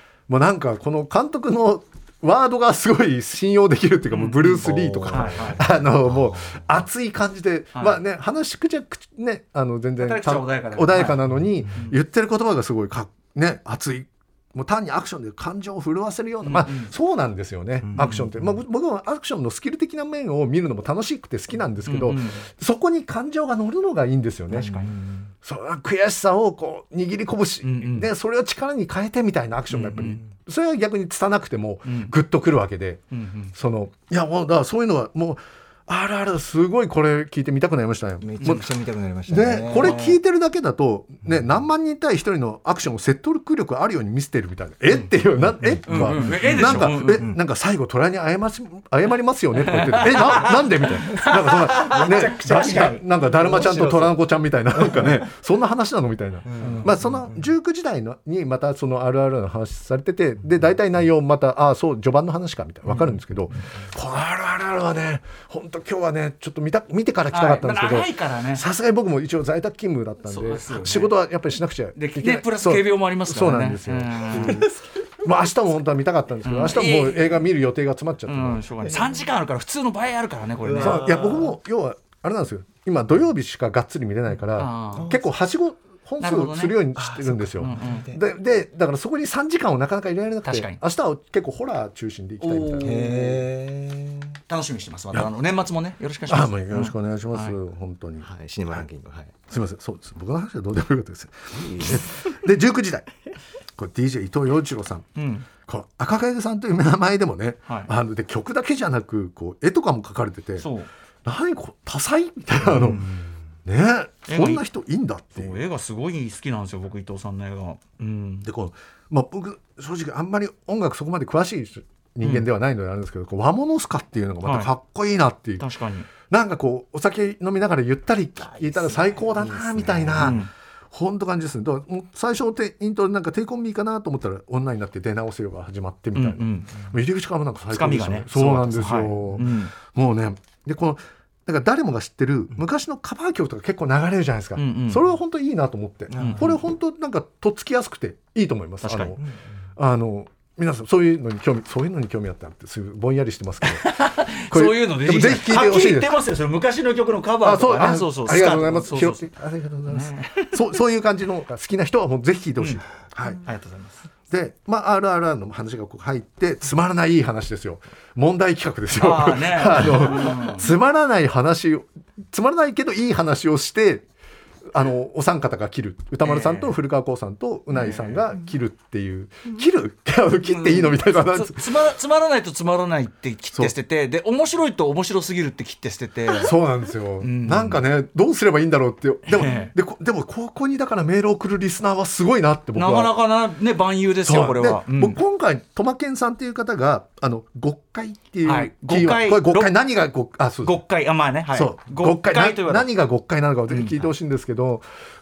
うもうなんかこの監督のワードがすごい信用できるっていうか、もうブルース・リーとか、あのもう熱い感じで、はいまあね話くちゃくちゃねあの全然働き口は穏やかだ穏やかなのに、言ってる言葉がすごいかっね熱い。もう単にアクションで感情を震わせるような、まあ、そうなんですよね、アクションって、まあ、僕僕はアクションのスキル的な面を見るのも楽しくて好きなんですけど、うんうんそこに感情が乗るのがいいんですよね。確かにその悔しさをこう握り拳、うんうんでそれを力に変えてみたいなアクションがやっぱり、うんうそれは逆に拙くてもんグッとくるわけで、うんうんそのいやもうだからそういうのはもうあらあらすごいこれ聞いてみたくなりましたね。めちもゃうくちゃ見たくなりましたねね、これ聞いてるだけだと、ね、何万人対一人のアクションを説得力あるように見せてるみたいな、えっていう、なえとか、うんうんえでしょなんか、うんうんえ、なんか最後、虎に謝し謝りますよねとか言ってて、え、ななんでみたいな、なんかそんな、ね、だだなんかだるまちゃんと虎の子ちゃんみたいな、なんかね、そんな話なのみたいな、まあ、その19時代のにまたそのあるあるの話されてて、で、大体内容、また、ああ、そう、序盤の話かみたいな、わかるんですけど、このあるあるあるはね、本当、今日はね、ちょっと見た見てから来たかったんですけど。はい長いからねさすがに僕も一応在宅勤務だったんそうでですよね仕事はやっぱりしなくちゃいでけないねプラス軽病もありますからねそうなんですよ、うんまあ明日も本当は見たかったんですけど、明日ももう映画見る予定が詰まっちゃって、うん、しょうがない。3時間あるから普通の倍あるからね、これね。そういや僕も要はあれなんですよ今土曜日しかがっつり見れないかあらー結構はしご本なるほど数ねするようにしてるんですよ、ででだからそこに3時間をなかなか入れられなくて確かに明日は結構ホラー中心でいきたいみたいおなーへー楽しみにしてます。またあの年末もね、よろしくお願いしあまーす。もうよろしくお願いします、う本当に、はい、シネマランキング、はい、すみません、そうです。僕の話はどうでもよかったです。で、19時代、これ DJ 伊藤洋一郎さん。んこう赤影さんという名前でもね、はいあので曲だけじゃなくこう絵とかも描かれててそう。何こう多彩みたいなあの、ね絵がいいそんな人いいんだっていう映画すごい好きなんですよ、僕、伊藤さんの映画。うん。でこう、まあ、僕正直あんまり音楽そこまで詳しい人間ではないのであれですけど、こう和物スカっていうのがまたかっこいいなっていう、確かに。なんかこうお酒飲みながらゆったり聞いたら最高だなみたいな。ほんと感じですね。だからもう最初てイントロでなんか低コンビかなと思ったらオンラインになって出直せよが始まってみたいな。うんうんもう入り口からもなんか最つ高かでみしがたね。そうなんですよ。はいうんもうねでこのだから誰もが知ってる昔のカバー曲とか結構流れるじゃないですか、うんうんそれは本当いいなと思って、んこれ本当なんかとっつきやすくていいと思います確かにあのあの皆さんそういうのに興味そういうのに興味あったってすごいぼんやりしてま すけどこれそういうので、もぜひ聞いてほしいはっきり言っですてますよ、それ昔の曲のカバーとかね。そうそう。ありがとうございます。そうそう拾ってありがとうございます。 そうそういう感じのが好きな人はもうぜひ聞いてほしい。はい。ありがとうございます。で、まあ RRR の話がこう入ってつまらないいい話ですよ。問題企画ですよ。あーねのつまらない話をつまらないけどいい話をして。あのお三方が切る歌丸さんと古川光さんとうないさんが切るっていう、切る 切っていいのみたいな、つつまつまらないとつまらないって切って捨ててで面白いと面白すぎるって切って捨ててそうなんですよ、なんかねどうすればいいんだろうってでもええでこでもここにだからメールを送るリスナーはすごいなって僕はなかなかなね万有ですよこれは。でうん僕今回トマケンさんっていう方があの極海っていうキーワはーいド、極これ極海海何が極あそうです極海あまあねはいそう極極海海とと言われる何が極海なのかをぜひ聞いてほしいんですけど、